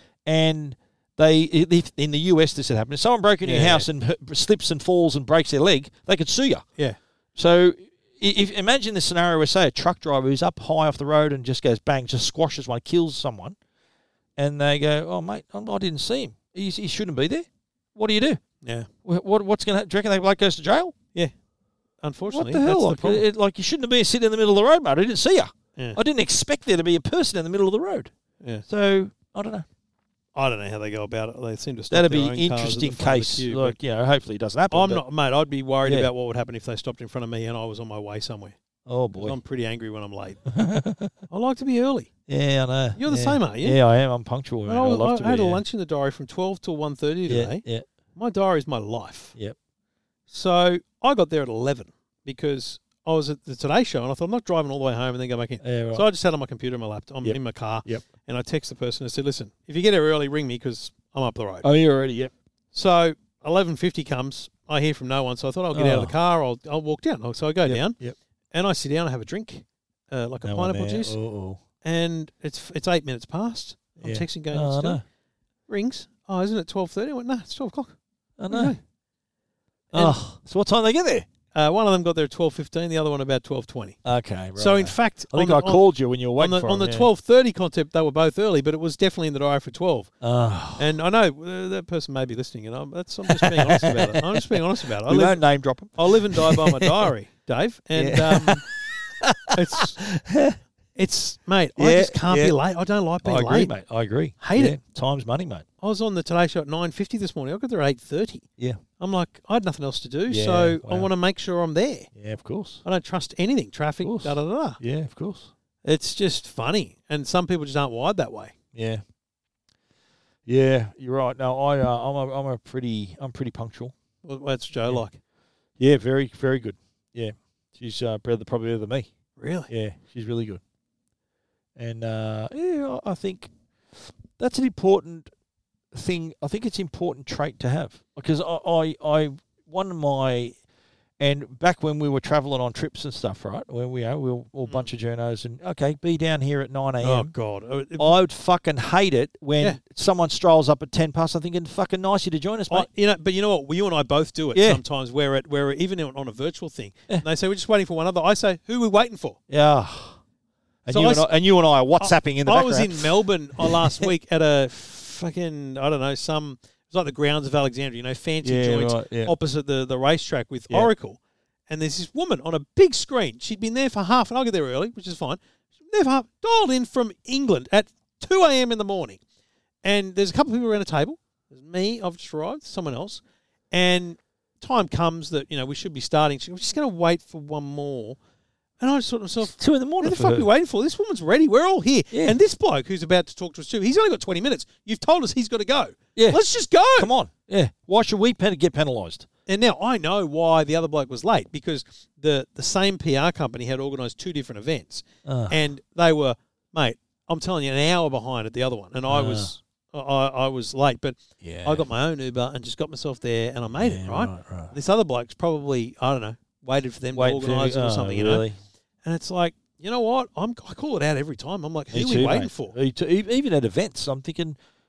and they, if, in the US, this had happened. If someone broke into Yeah, your yeah. house and h- slips and falls and breaks their leg, they could sue you. Yeah. So i- if imagine the scenario where, say, a truck driver who's up high off the road and just goes bang, just squashes one, kills someone, and they go, "Oh, mate, I'm- I didn't see him. He, he shouldn't be there. What do you do? Yeah. Wh- What, what's going to? Do you reckon that bloke goes to jail? Unfortunately, What the hell? that's like, the problem. it- like you shouldn't have been sitting in the middle of the road, mate. I didn't see you. Yeah. I didn't expect there to be a person in the middle of the road. Yeah. So I don't know. I don't know how they go about it. They seem to stop That'd their be own an cars at the interesting front of the case. queue, but like you know, hopefully it doesn't happen. I'm but- not, mate. I'd be worried Yeah. about what would happen if they stopped in front of me and I was on my way somewhere. Oh 'Cause boy. I'm pretty angry when I'm late. I like to be early. yeah, I know. You're the Yeah. same, aren't you? Yeah, I am. I'm punctual. I, Man. Oh, I, love I, to I had be, a yeah. lunch in the diary from 12 till 1.30 yeah, today. yeah. My diary is my life. Yep. So I got there at 11 because I was at the Today Show and I thought I'm not driving all the way home and then go back in. Yeah, right. So I just sat on my computer and my laptop. I'm Yep. in my car. Yep. And I text the person and said, listen, if you get here early, ring me because I'm up the road. oh, you're already. Yep. So eleven fifty comes. I hear from no one, so I thought I'll get out of Oh. the car. I'll I'll walk down. So I go down. yep. And I sit down. I have a drink, uh, like a pineapple juice. Oh, And it's it's eight minutes past. I'm Yeah. texting oh. going. I on still. know. Rings. Oh, isn't it twelve thirty? I went no, it's twelve o'clock. I Where you know. going? Oh, so what time they get there? Uh, one of them got there at twelve fifteen. The other one about twelve twenty. Okay. Right, so in right. fact, I think on, I the- on- called you when you were on waiting the for on the them, yeah. twelve thirty concept, they were both early, but it was definitely in the diary for twelve. Oh. And I know uh, that person may be listening, and I'm that's I'm just being honest about it. I'm just being honest about it. I We live- won't name drop them. I live and die by my diary, Dave. And um, it's it's mate, I Yeah, just can't yeah. be late. I don't like being I agree, late. mate. I agree. Hate Yeah. it. Time's money, mate. I was on the Today Show at nine fifty this morning. I got there at eight thirty. Yeah. I'm like, I had nothing else to do, Yeah, so I wow. want to make sure I'm there. Yeah, of course. I don't trust anything, traffic, Course. da da da. Yeah, of course. It's just funny, and some people just aren't wired that way. Yeah. Yeah, you're right. No, I uh, I'm a, I'm a pretty I'm pretty punctual. Well, That's Joe Yeah. like. Yeah, very very good. Yeah, she's uh, better probably better than me. Really? Yeah, she's really good. And uh, yeah, I I think that's an important thing. I think it's an important trait to have because I, I, I one of my and back when we were traveling on trips and stuff, right? Where we are, we were all a bunch of journos, and okay, be down here at nine Mm. Oh a.m. God. Oh, it- I would fucking hate it when Yeah. someone strolls up at ten past. I'm thinking, fucking nice you to join us, mate. I, you know, but you know what? You and I both do it Yeah. sometimes. Where it, where even on on a virtual thing, and they say we're just waiting for one other. I say, who are we waiting for? yeah. And, So you I and I, s- and you and I are WhatsApping in the I background. was in Melbourne uh, last week at a fucking I don't know some. It's like the grounds of Alexandria, you know, fancy Yeah, joints right, yeah. opposite the the racetrack with Yeah. Oracle. And there's this woman on a big screen. She'd been there for half, and I got there early, which is fine. She'd been there for half, dialed in from England at two a.m. in the morning. And there's a couple of people around a table. There's me. I've just arrived. Someone else. And time comes that you know we should be starting. She goes, We're just going to wait for one more. And I just thought to myself, two in the what morning. the for fuck her. are we waiting for? This woman's ready. We're all here. Yeah. And this bloke who's about to talk to us too, he's only got 20 minutes. You've told us he's got to go. Yeah. Let's just go. Come on. Yeah. Why should we pen- get penalised? And now I know why the other bloke was late because the, the same PR company had organised two different events. Ah. And they were, mate, I'm telling you, an hour behind at the other one. And I was I, I was late, but Yeah. I got my own Uber and just got myself there and I made it, Yeah, right? right, right. This other bloke's probably, I don't know, waited for them to organise uh, it or something, you know? And it's like, you know what? I'm, I call it out every time. I'm like, who Me are we too, waiting mate. for? Me too. E- Even at events, I'm thinking,